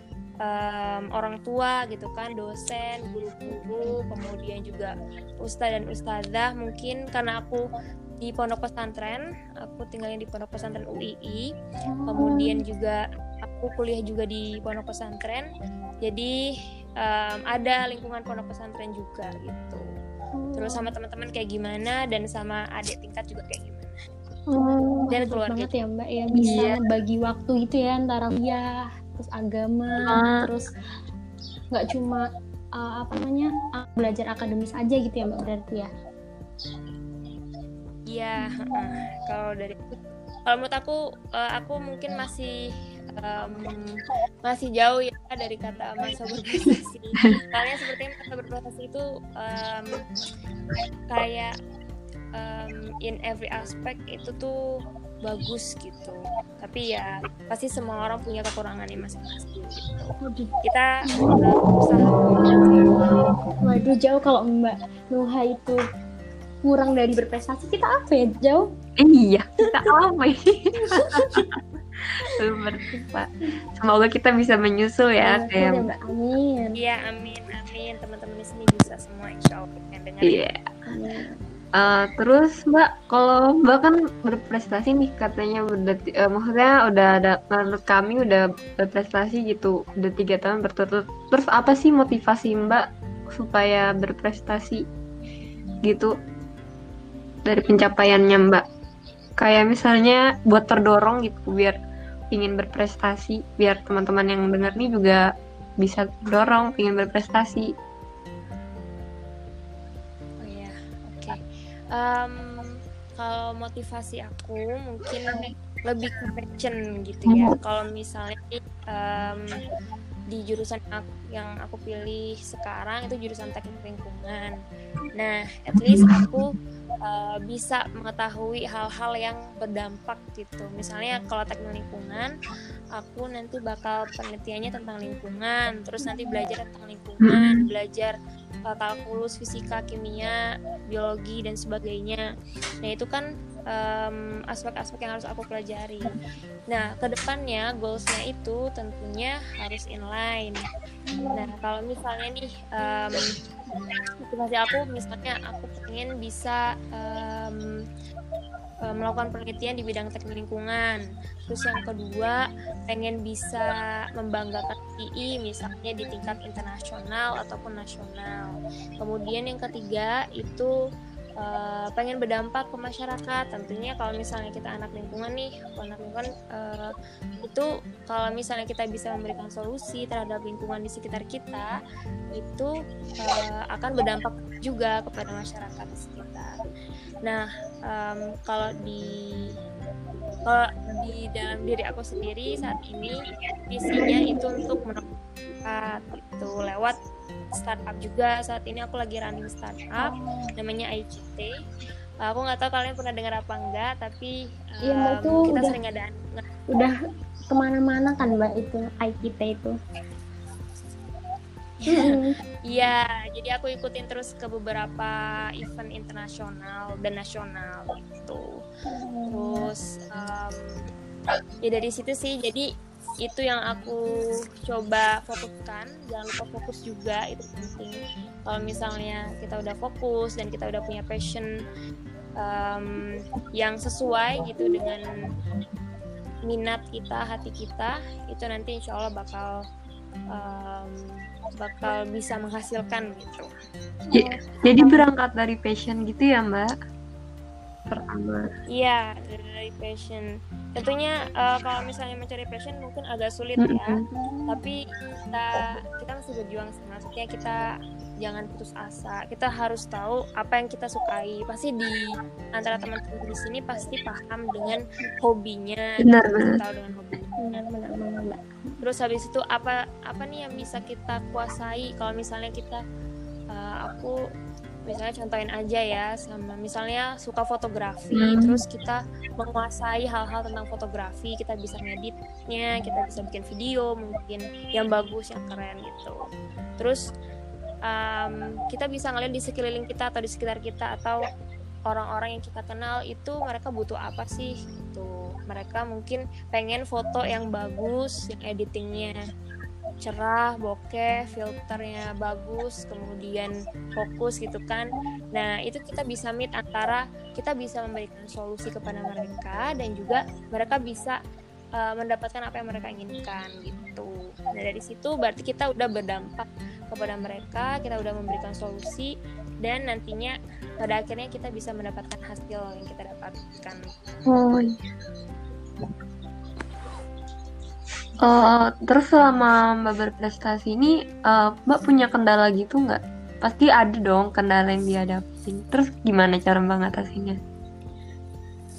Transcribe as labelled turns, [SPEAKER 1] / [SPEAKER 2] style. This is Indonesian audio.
[SPEAKER 1] um, orang tua gitu kan, dosen, guru-guru, kemudian juga ustadz dan ustadzah. Mungkin karena aku di pondok pesantren aku tinggalnya di pondok pesantren UII kemudian juga aku kuliah juga di pondok pesantren. Jadi um, ada lingkungan pondok pesantren juga gitu. Terus sama teman-teman kayak gimana dan sama adik tingkat juga kayak gimana.
[SPEAKER 2] Oh, dan keluarga banget ya mbak ya. bisa iya. bagi waktu itu ya antara kuliah terus agama uh. terus nggak cuma uh, apa namanya uh, belajar akademis aja gitu ya mbak berarti ya?
[SPEAKER 1] Iya, uh, kalau dari kalau menurut aku uh, aku mungkin masih um, masih jauh ya dari kata masa berprestasi. Kalian seperti masa berprestasi itu um, kayak um, in every aspect itu tuh bagus gitu. Tapi ya pasti semua orang punya kekurangannya masing-masing. Gitu. Kita uh, usaha.
[SPEAKER 2] Waduh jauh kalau Mbak Nuha itu kurang dari berprestasi kita apa ya jauh
[SPEAKER 3] iya kita apa ini belum ngerti pak. Semoga kita bisa menyusul ya
[SPEAKER 2] tem. ya, amin.
[SPEAKER 1] Iya amin amin. Teman-teman di sini bisa semua insya allah yang dengar
[SPEAKER 3] iya. Uh, terus Mbak, kalau Mbak kan berprestasi nih katanya udah, uh, maksudnya udah ada menurut kami udah berprestasi gitu, udah tiga tahun berturut-turut. Terus apa sih motivasi Mbak supaya berprestasi gitu dari pencapaiannya Mbak? Kayak misalnya buat terdorong gitu biar ingin berprestasi, biar teman-teman yang dengar nih juga bisa dorong ingin berprestasi.
[SPEAKER 1] Um, kalau motivasi aku mungkin lebih ke passion gitu ya. Kalau misalnya um, di jurusan aku, yang aku pilih sekarang itu jurusan teknik lingkungan. Nah at least aku uh, bisa mengetahui hal-hal yang berdampak gitu. Misalnya kalau teknik lingkungan aku nanti bakal penelitiannya tentang lingkungan terus nanti belajar tentang lingkungan belajar uh, kalkulus fisika kimia biologi dan sebagainya. Nah itu kan aspek-aspek um, yang harus aku pelajari. Nah ke depannya goalsnya itu tentunya harus inline. Nah kalau misalnya nih um, aku misalnya aku pengen bisa um, melakukan penelitian di bidang teknik lingkungan. Terus yang kedua pengen bisa membanggakan PI misalnya di tingkat internasional ataupun nasional. Kemudian yang ketiga itu uh, pengen berdampak ke masyarakat. Tentunya kalau misalnya kita anak lingkungan nih anak lingkungan uh, itu kalau misalnya kita bisa memberikan solusi terhadap lingkungan di sekitar kita itu uh, akan berdampak juga kepada masyarakat di sekitar. Nah um, kalau di kalau di dalam diri aku sendiri saat ini visinya itu untuk menemukan itu lewat startup juga. Saat ini aku lagi running startup namanya ICT aku nggak tahu kalian pernah dengar apa enggak tapi
[SPEAKER 2] iya,
[SPEAKER 1] um, kita
[SPEAKER 2] udah,
[SPEAKER 1] sering ada
[SPEAKER 2] udah ke mana-mana kan mbak itu ICT itu?
[SPEAKER 1] Iya, jadi aku ikutin terus ke beberapa event internasional dan nasional gitu. Terus um, ya dari situ sih, jadi itu yang aku coba fokuskan. Jangan lupa fokus juga itu penting. Kalau misalnya kita udah fokus dan kita udah punya passion um, yang sesuai gitu dengan minat kita, hati kita, itu nanti insya Allah bakal um, bakal bisa menghasilkan gitu.
[SPEAKER 3] Jadi berangkat dari passion gitu ya Mbak?
[SPEAKER 1] Iya dari passion. Tentunya uh, kalau misalnya mencari passion mungkin agak sulit mm -hmm. ya, tapi kita kita masih berjuang sih. Maksudnya kita jangan putus asa. Kita harus tahu apa yang kita sukai. Pasti di antara teman-teman di sini pasti paham dengan hobinya,
[SPEAKER 3] benar, benar.
[SPEAKER 1] tahu dengan hobinya. Benar, benar, benar. Terus habis itu apa apa nih yang bisa kita kuasai? Kalau misalnya kita uh, aku misalnya contohin aja ya sama misalnya suka fotografi hmm. terus kita menguasai hal-hal tentang fotografi kita bisa ngeditnya kita bisa bikin video mungkin yang bagus yang keren gitu. Terus um, kita bisa ngeliat di sekeliling kita atau di sekitar kita atau orang-orang yang kita kenal itu mereka butuh apa sih gitu. Mereka mungkin pengen foto yang bagus yang editingnya cerah, bokeh, filternya bagus, kemudian fokus gitu kan. Nah, itu kita bisa meet antara kita bisa memberikan solusi kepada mereka dan juga mereka bisa uh, mendapatkan apa yang mereka inginkan gitu. Nah, dari situ berarti kita udah berdampak kepada mereka, kita udah memberikan solusi dan nantinya pada akhirnya kita bisa mendapatkan hasil yang kita dapatkan.
[SPEAKER 3] Oh. Uh, terus selama Mbak berprestasi ini, uh, Mbak punya kendala gitu nggak? Pasti ada dong kendala yang dihadapi. Terus gimana cara Mbak ngatasinnya?